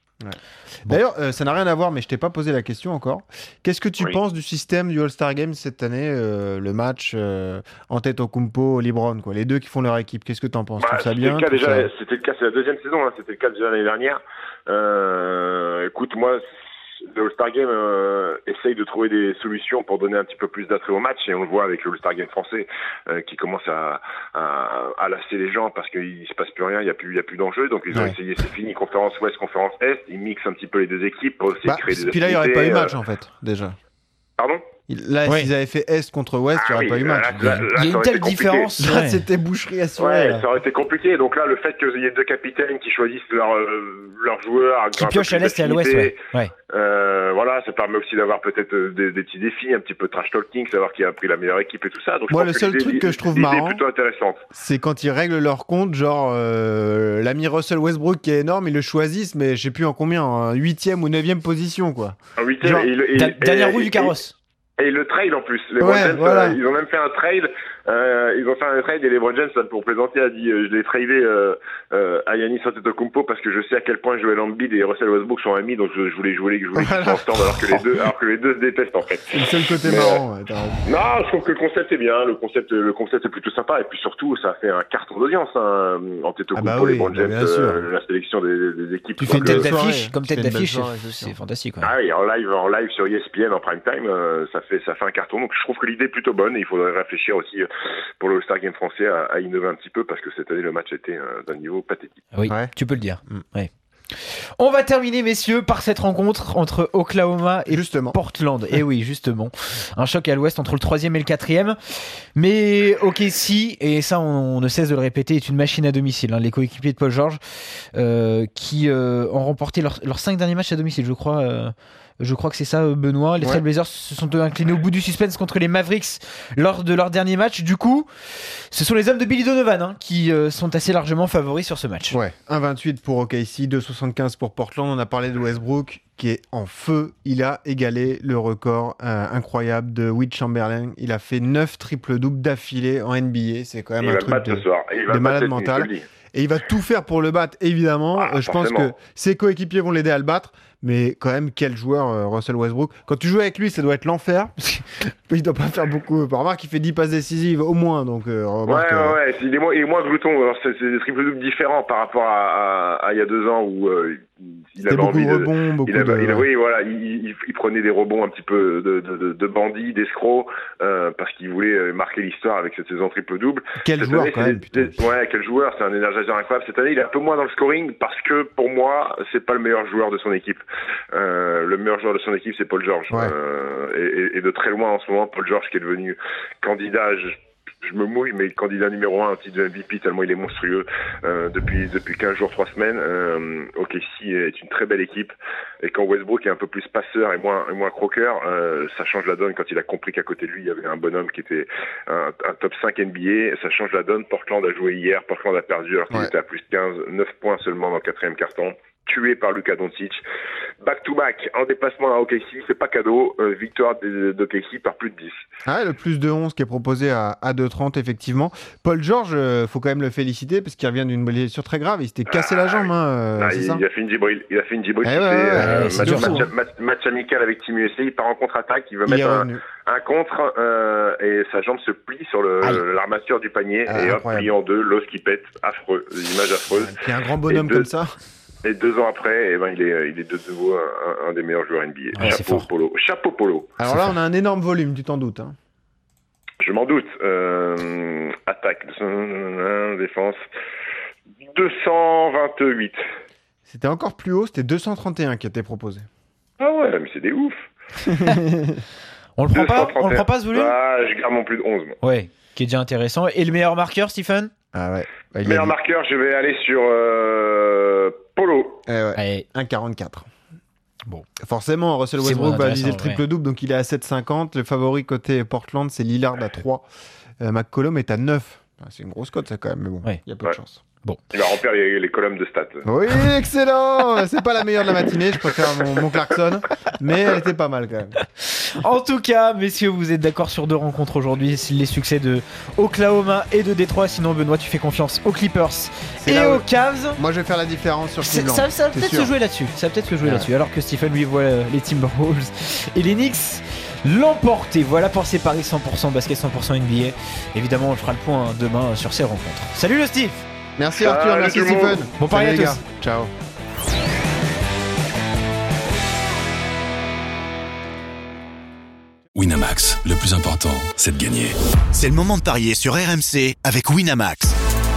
Bon. D'ailleurs, euh, ça n'a rien à voir, mais je t'ai pas posé la question encore. Qu'est-ce que tu Oui. penses du système du All-Star Game cette année, euh, le match euh, en tête au Kumpo, LeBron, quoi, les deux qui font leur équipe Qu'est-ce que tu en penses Tu Bah, trouves ça c'était bien le cas déjà. ça- C'était le cas, c'est la deuxième saison. Hein, c'était le cas déjà l'année dernière. Euh, écoute, moi, le All-Star Game euh, essaye de trouver des solutions pour donner un petit peu plus d'attrait au match et on le voit avec le All-Star Game français euh, qui commence à, à, à lasser les gens parce qu'il se passe plus rien, il y a plus, y a plus d'enjeu. Donc ils ont Ouais. essayé, c'est fini, conférence Ouest, conférence Est. Ils mixent un petit peu les deux équipes pour essayer Bah, de créer des puis là, il n'y aurait pas eu affinités, match euh, en fait, déjà. Pardon? Là, Ouais. s'ils avaient fait Est contre Ouest, il n'y Ah aurait oui, pas eu match. là, Il y a une aurait telle différence. Là, ouais. c'était boucherie assurée. Ouais, ça aurait été compliqué. Donc là, le fait qu'il y ait deux capitaines qui choisissent leur, euh, leurs joueurs, Qui un peu pioche à l'est et à l'ouest, ouais. ouais. Euh, voilà, ça permet aussi d'avoir peut-être euh, des, des petits défis, un petit peu trash talking, savoir qui a pris la meilleure équipe et tout ça. Donc, Moi, le seul truc que je trouve marrant-. C'est quand ils règlent leur compte, genre euh, l'ami Russell Westbrook qui est énorme, ils le choisissent, mais je sais plus en combien, en huitième ou neuvième position, quoi. En huitième, Genre, et, le- et- Da- et- Dernière roue du carrosse. Et, le trade en plus. Les Ouais, voilà. euh, ils ont même fait un trade. Euh, ils ont fait un trade et les James, pour plaisanter, a dit euh, je l'ai tradé euh, euh, à Yannis Antetokounmpo parce que je sais à quel point Joel Embiid et Russell Westbrook sont amis, donc je, je voulais jouer, je voulais qu'ils ensemble alors que les deux, alors que les deux se détestent en fait. C'est le seul côté Mais, marrant. ouais, t'as raison. Non, je trouve que le concept est bien. Le concept, le concept est plutôt sympa. Et puis surtout, ça a fait un carton d'audience hein, au Ah bah oui, les Brown bah James, bien sûr. euh, la sélection des, des équipes. Tu fais une tête euh, d'affiche, comme tête d'affiche, c'est fantastique. ouais. Ah oui, en live, en live sur ESPN en prime time, euh, ça fait ça fait un carton. Donc je trouve que l'idée est plutôt bonne. Et il faudrait réfléchir aussi euh, pour le All-Star Game français à, à innover un petit peu parce que cette année le match était euh, d'un niveau pathétique. Oui, Ouais. tu peux le dire. Mm. Ouais. On va terminer, messieurs, par cette rencontre entre Oklahoma et Justement. Portland. Et oui, justement. Un choc à l'ouest entre le troisième et le quatrième. Mais OKC, et ça on, on ne cesse de le répéter, est une machine à domicile. hein. Les coéquipiers de Paul George euh, qui euh, ont remporté leurs cinq derniers matchs à domicile, je crois. euh, je crois que c'est ça, Benoît. Les Ouais. Trailblazers se sont inclinés au bout du suspense contre les Mavericks lors de leur dernier match. Du coup, ce sont les hommes de Billy Donovan hein, qui sont assez largement favoris sur ce match. Ouais, 1,28 pour OKC, 2,75 pour Portland. On a parlé de Westbrook qui est en feu. Il a égalé le record euh, incroyable de Wilt Chamberlain. Il a fait 9 triples-doubles d'affilée en NBA. C'est quand même il un truc de... il de malade mental. Et il va tout faire pour le battre, évidemment. Ah, Euh, je pense que ses coéquipiers vont l'aider à le battre. Mais quand même, quel joueur, euh, Russell Westbrook. Quand tu joues avec lui, ça doit être l'enfer. parce qu'il doit pas faire beaucoup. Remarque, il fait 10 passes décisives au moins. Donc, euh, Ouais, remarque, ouais, ouais. Il est moins, il est moins glouton. C'est des triple doubles différents par rapport à, à- à il y a deux ans où euh, il avait beaucoup envie de rebonds, beaucoup Il avait, de... il- oui, voilà, il, il- il prenait des rebonds un petit peu de, de, de, de bandits, d'escrocs, euh, parce qu'il voulait euh, marquer l'histoire avec cette saison triple double. Quel Cette joueur, année, quand même, Ouais, quel joueur, c'est un énergiseur incroyable. Cette année, il est un peu moins dans le scoring parce que pour moi, c'est pas le meilleur joueur de son équipe. Euh, le meilleur joueur de son équipe, c'est Paul George. Ouais. Euh, et, et- et de très loin en ce moment, Paul George qui est devenu candidat. Je, je me mouille, mais candidat numéro un au titre de MVP tellement il est monstrueux euh, depuis depuis 15 jours, 3 semaines. Euh, OKC est une très belle équipe et quand Westbrook est un peu plus passeur et moins et moins croqueur, euh, ça change la donne. Quand il a compris qu'à côté de lui il y avait un bonhomme qui était un, un top 5 NBA, ça change la donne. Portland a joué hier, Portland a perdu alors qu'il Ouais. était à plus 15, 9 points seulement dans le quatrième carton. Tué par Luka Doncic. Back to back en déplacement à OKC, c'est pas cadeau. Euh, victoire d'OKC par plus de 10. Ah, le plus de 11 qui est proposé à, à 2,30 effectivement. Paul George, euh, faut quand même le féliciter parce qu'il revient d'une blessure très grave. Il s'était cassé la jambe. Hein, euh, Ah, il, ça il a fait une Gibril. Il a fait une Gibril. Eh il ouais, ouais, euh, ouais, match, dur, match- hein. match- match amical avec Team USA. Il part en contre-attaque. Il veut Il mettre un, un contre euh, et sa jambe se plie sur l'armature du panier Ah, et hop, plie en deux. L'os qui pète. Affreux. Des images affreuses. Puis un grand bonhomme deux- comme ça. Et deux ans après, eh ben, il est, il est de nouveau un, un des meilleurs joueurs NBA. Ouais, c'est Chapeau polo. Chapeau polo. Alors là, on a un énorme volume, tu t'en doutes. hein. Je m'en doute. Euh, attaque, défense. 228. C'était encore plus haut, c'était 231 qui était proposé. Ah ouais, mais c'est des oufs. On le prend pas 231. On le prend pas ce volume? Ah, je garde mon plus de 11. Moi. Ouais, qui est déjà intéressant. Et le meilleur marqueur, Stephen? Ah ouais. Bah, a Meilleur marqueur, je vais aller sur euh, Polo. Eh ouais. Allez, 1,44. Bon. Forcément, Russell Westbrook va viser le triple-double, donc il est à 7,50. Le favori côté Portland, c'est Lillard à 3. Euh, McCollum est à 9. Ah, C'est une grosse cote, ça, quand même, mais bon, il Ouais. y a peu de Ouais. Chance. Il va remplir les, les colonnes de stats. Oui, excellent C'est pas la meilleure de la matinée, je préfère mon, mon Clarkson, mais elle était pas mal quand même. En tout cas, messieurs, vous êtes d'accord sur deux rencontres aujourd'hui. Les succès de Oklahoma et de Détroit. Sinon, Benoît, tu fais confiance aux Clippers et aux Cavs. Moi, je vais faire la différence sur Cleveland. Ça, ça va peut-être se jouer là-dessus. Ça va peut-être se jouer Ouais. là-dessus. Alors que Stephen lui voit euh, les Timberwolves et les Knicks l'emporter. Voilà pour ces paris 100% basket, 100% NBA. Évidemment, on fera le point hein, demain sur ces rencontres. Salut le Steve. Merci Salut Arthur, merci. Stephen. Bon pari à les tous. gars. Ciao. Winamax, le plus important, c'est de gagner. C'est le moment de parier sur RMC avec Winamax.